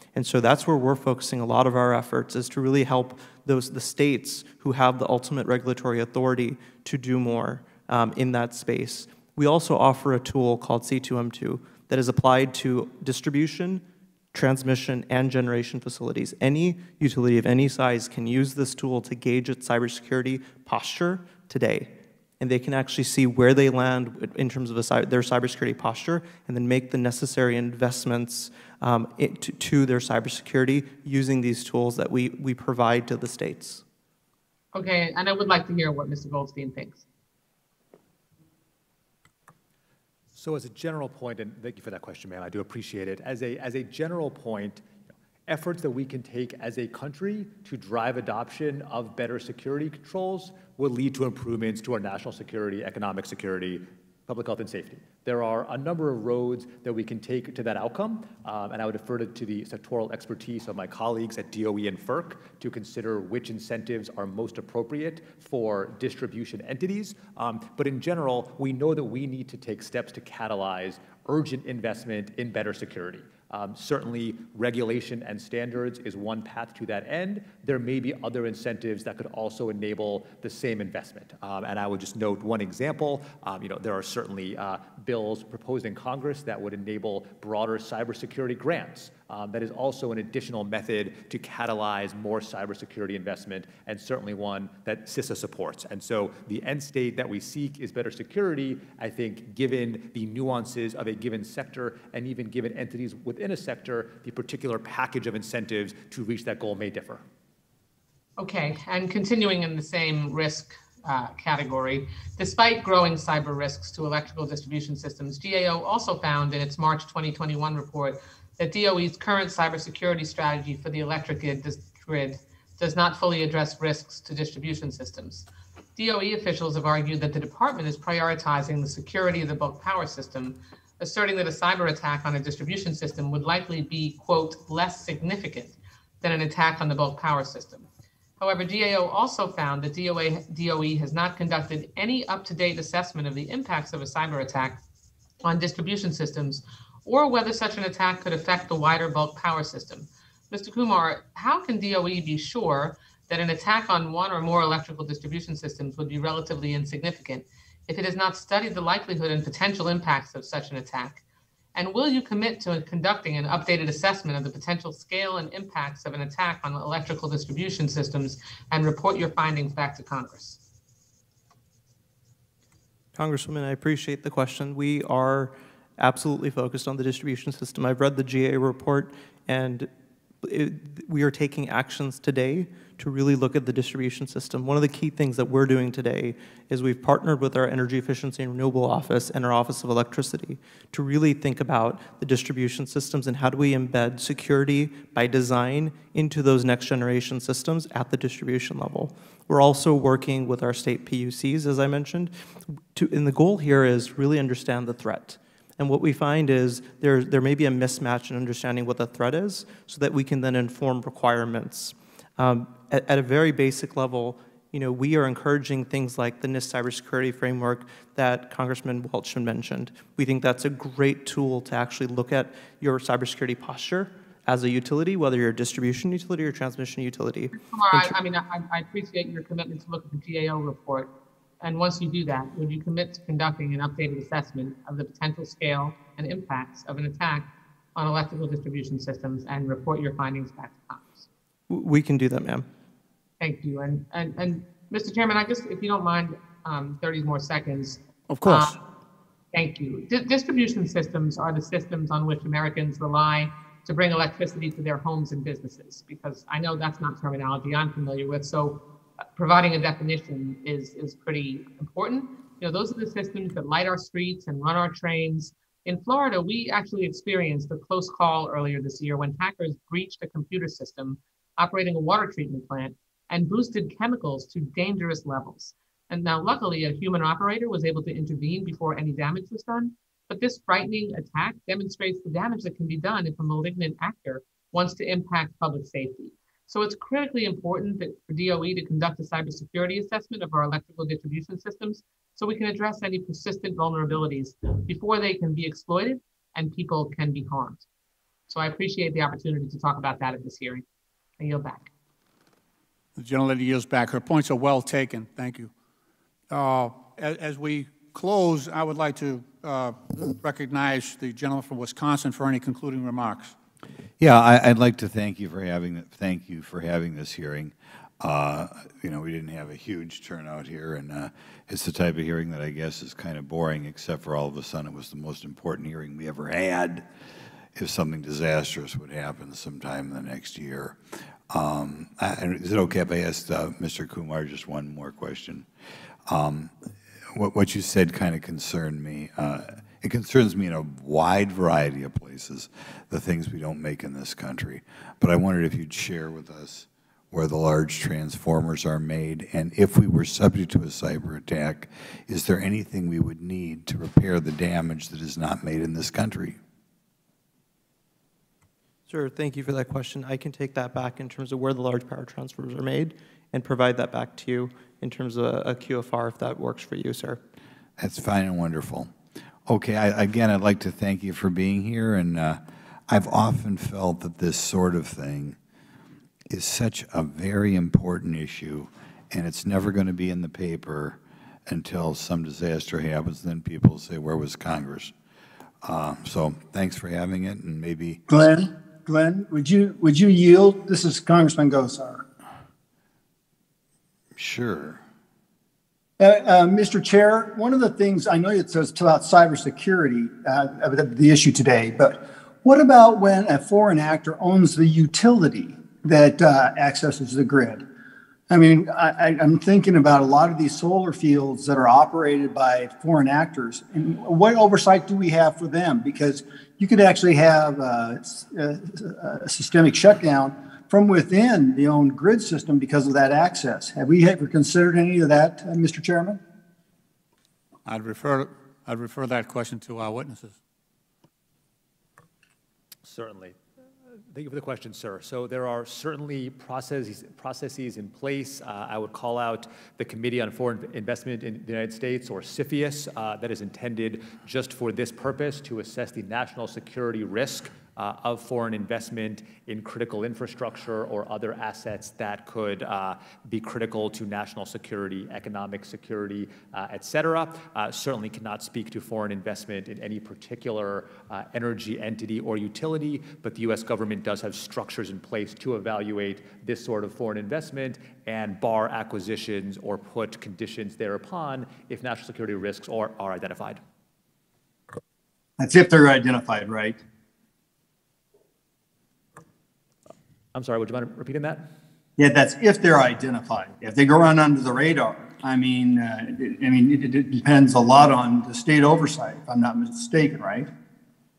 And so that's where we're focusing a lot of our efforts is to really help those the states who have the ultimate regulatory authority to do more um, in that space. We also offer a tool called C2M2 that is applied to distribution, transmission, and generation facilities. Any utility of any size can use this tool to gauge its cybersecurity posture today. And they can actually see where they land in terms of a, their cybersecurity posture and then make the necessary investments um, it, to, to their cybersecurity using these tools that we, we provide to the states. Okay, and I would like to hear what Mr. Goldstein thinks. So as a general point, and thank you for that question, ma'am, I do appreciate it. As a, as a general point, efforts that we can take as a country to drive adoption of better security controls will lead to improvements to our national security, economic security, public health and safety. There are a number of roads that we can take to that outcome, um, and I would defer to, to the sectoral expertise of my colleagues at DOE and FERC to consider which incentives are most appropriate for distribution entities. Um, but in general, we know that we need to take steps to catalyze urgent investment in better security. Um, certainly, regulation and standards is one path to that end. There may be other incentives that could also enable the same investment. Um, and I would just note one example. Um, you know, there are certainly uh, bills proposed in Congress that would enable broader cybersecurity grants. Um, that is also an additional method to catalyze more cybersecurity investment, and certainly one that CISA supports. And so the end state that we seek is better security, I think, given the nuances of a given sector and even given entities within a sector, the particular package of incentives to reach that goal may differ. Okay, and continuing in the same risk uh, category, despite growing cyber risks to electrical distribution systems, GAO also found in its March 2021 report that DOE's current cybersecurity strategy for the electric grid does not fully address risks to distribution systems. DOE officials have argued that the department is prioritizing the security of the bulk power system, asserting that a cyber attack on a distribution system would likely be, quote, less significant than an attack on the bulk power system. However, GAO also found that DOA, DOE has not conducted any up to date assessment of the impacts of a cyber attack on distribution systems or whether such an attack could affect the wider bulk power system. Mr. Kumar, how can DOE be sure that an attack on one or more electrical distribution systems would be relatively insignificant if it has not studied the likelihood and potential impacts of such an attack? And will you commit to conducting an updated assessment of the potential scale and impacts of an attack on electrical distribution systems and report your findings back to Congress? Congresswoman, I appreciate the question. We are absolutely focused on the distribution system. I've read the GA report, and it, we are taking actions today to really look at the distribution system. One of the key things that we're doing today is we've partnered with our Energy Efficiency and Renewable Office and our Office of Electricity to really think about the distribution systems and how do we embed security by design into those next generation systems at the distribution level. We're also working with our state PUCs, as I mentioned, to, and the goal here is really understand the threat. And what we find is there, there may be a mismatch in understanding what the threat is so that we can then inform requirements. Um, at, at, a very basic level, you know, we are encouraging things like the NIST cybersecurity framework that Congressman Welch mentioned. We think that's a great tool to actually look at your cybersecurity posture as a utility, whether you're a distribution utility or transmission utility. I, I mean, I, I, appreciate your commitment to look at the GAO report. And once you do that, would you commit to conducting an updated assessment of the potential scale and impacts of an attack on electrical distribution systems and report your findings back to Congress? We can do that, ma'am. Thank you. And, and, and Mr. Chairman, I guess if you don't mind um, 30 more seconds. Of course. Uh, thank you. D distribution systems are the systems on which Americans rely to bring electricity to their homes and businesses, because I know that's not terminology I'm familiar with. So providing a definition is, is pretty important. You know, those are the systems that light our streets and run our trains. In Florida, we actually experienced a close call earlier this year when hackers breached a computer system operating a water treatment plant and boosted chemicals to dangerous levels. And now, luckily, a human operator was able to intervene before any damage was done. But this frightening attack demonstrates the damage that can be done if a malignant actor wants to impact public safety. So it's critically important that for DOE to conduct a cybersecurity assessment of our electrical distribution systems so we can address any persistent vulnerabilities before they can be exploited and people can be harmed. So I appreciate the opportunity to talk about that at this hearing. I yield back. The gentlelady yields back. Her points are well taken. Thank you. Uh, as, as we close, I would like to uh, recognize the gentleman from Wisconsin for any concluding remarks. Yeah, I, would like to thank you for having thank you for having this hearing. Uh, you know, we didn't have a huge turnout here, and uh, it's the type of hearing that I guess is kind of boring, except for all of a sudden it was the most important hearing we ever had. If something disastrous would happen sometime in the next year, um, I, is it okay if I ask uh, Mr. Kumar just one more question? Um, what, what you said kind of concerned me. It concerns me in a wide variety of places, the things we don't make in this country. But I wondered if you'd share with us where the large transformers are made, and if we were subject to a cyber attack, is there anything we would need to repair the damage that is not made in this country? Sure, thank you for that question. I can take that back in terms of where the large power transformers are made and provide that back to you in terms of a, QFR if that works for you, sir. That's fine and wonderful. Okay, I, again, I'd like to thank you for being here, and uh, I've often felt that this sort of thing is such a very important issue, and it's never going to be in the paper until some disaster happens. Then people say, where was Congress? Uh, so thanks for having it, and maybe— Glenn, Glenn, would you, would you yield? This is Congressman Gosar. Sure. Uh, uh, Mr. Chair, one of the things I know it's, about cybersecurity, uh, the, the issue today, but what about when a foreign actor owns the utility that uh, accesses the grid? I mean, I, am thinking about a lot of these solar fields that are operated by foreign actors. And what oversight do we have for them? Because you could actually have a, a, a systemic shutdown from within the own grid system because of that access. Have we ever considered any of that, uh, Mr. Chairman? I'd refer, I'd refer that question to our witnesses. Certainly. Thank you for the question, sir. So there are certainly processes, processes in place. Uh, I would call out the Committee on Foreign Investment in the United States, or CFIUS, uh, that is intended just for this purpose to assess the national security risk uh, of foreign investment in critical infrastructure or other assets that could uh, be critical to national security, economic security, uh, et cetera. Uh, certainly cannot speak to foreign investment in any particular uh, energy entity or utility, but the U.S. government does have structures in place to evaluate this sort of foreign investment and bar acquisitions or put conditions thereupon if national security risks are, are identified. That's if they're identified, right? I'm sorry, would you mind repeating that? Yeah, that's if they're identified. If they go run under the radar, I mean, uh, I mean, it, it depends a lot on the state oversight, if I'm not mistaken, right?